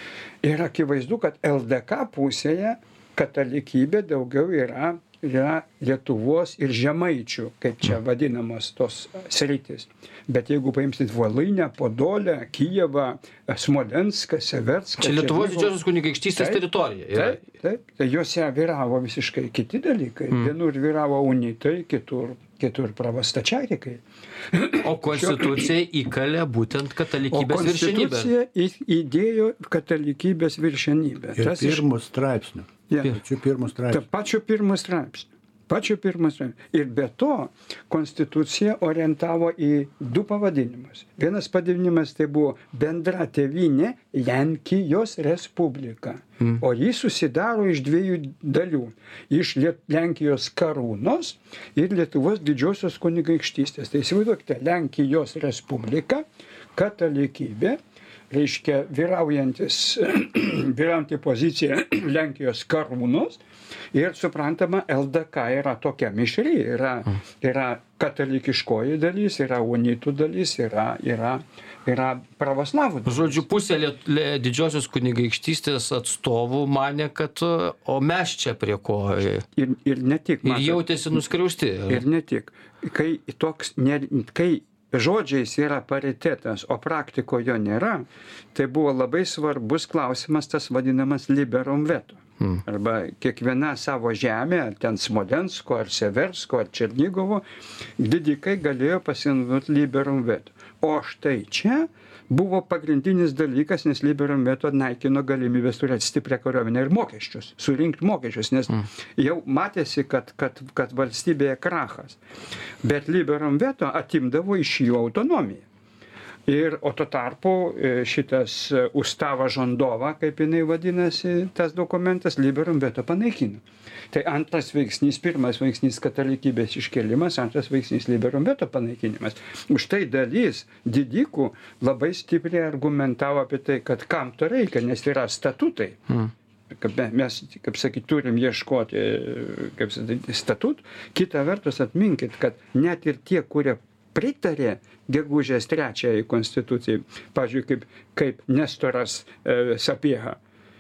Ir akivaizdu kad ldk pusėje katalikybė daugiau yra yra lietuvos ir žemaičių kaip čia vadinamos tos sritys. Bet jeigu paimsit voluinę podolę kijevą smolenską severską čia lietuvos didžiosios kunigaikštystės teritorija yra. taip taip. Tai jose vyravo visiškai kiti dalykai. Mm. vienur vyravo unitai kitur kitur pravastačiatikai O konstitucija įkalė būtent katalikybės viršenybę. konstitucija įdėjo katalikybės viršenybę. Ir tas iš pirmu straipsniu Ja. pačiu pirmu straipsniu pačio pirmo straipsnio. Pačio pirmo straipsnio. Ir be to, konstitucija orientavo į du pavadinimus. Vienas pavadinimas tai buvo bendra tevinė Lenkijos Respublika. Mm. O jis susidaro iš dviejų dalių. Iš Liet Lenkijos karūnos ir Lietuvos didžiosios kunigaikštystės. Tai įsivaizduokite, Lenkijos Respublika, katalikybė, reiškia vyraujantis, vyraujanti pozicija Lenkijos karūnos ir suprantama, LDK yra tokia mišri, yra, yra katalikiškoji dalis, yra unitų dalis, yra, yra, yra pravoslavų dalis. Žodžiu, pusė liet, lė, didžiosios kunigaikštystės atstovų mane, kad o mes čia prie ko. Ir Ir, ir ne tik. matot, jautėsi nuskriausti. Ir ne tik. Kai, toks, ne, kai žodžiais yra paritetas, o praktikoje jo nėra, tai buvo labai svarbus klausimas tas vadinamas liberum veto. Hmm. Arba kiekviena savo žemė, ar ten Smolensko, ar Seversko, ar Černygovo, didikai galėjo pasinaudoti liberum veto. O štai čia buvo pagrindinis dalykas, nes liberum veto naikino galimybės turėti stiprią kariuomenę ir mokesčius, surinkti mokesčius, nes jau matėsi, kad, kad, kad valstybėje krachas. Bet liberum veto atimdavo iš jų autonomiją. Ir, o tuo tarpu e, šitas e, Ustava Žondova, kaip jinai vadinasi, tas dokumentas liberum veto panaikino. Tai antras veiksnys, pirmas veiksnys katalikybės iškelimas, antras veiksnys liberum veto panaikinimas. Už tai dalis didikų labai stipriai argumentavo apie tai, kad kam to reikia, nes yra statutai. Mm. mes, kaip sakyt, turim ieškoti, kaip sakyti, statutų. Kita vertus, atminkit, kad net ir tie, kurie pritarė gegužės trečiajai konstitucijai, pavyzdžiui, kaip, kaip Nestoras e, Sapieha,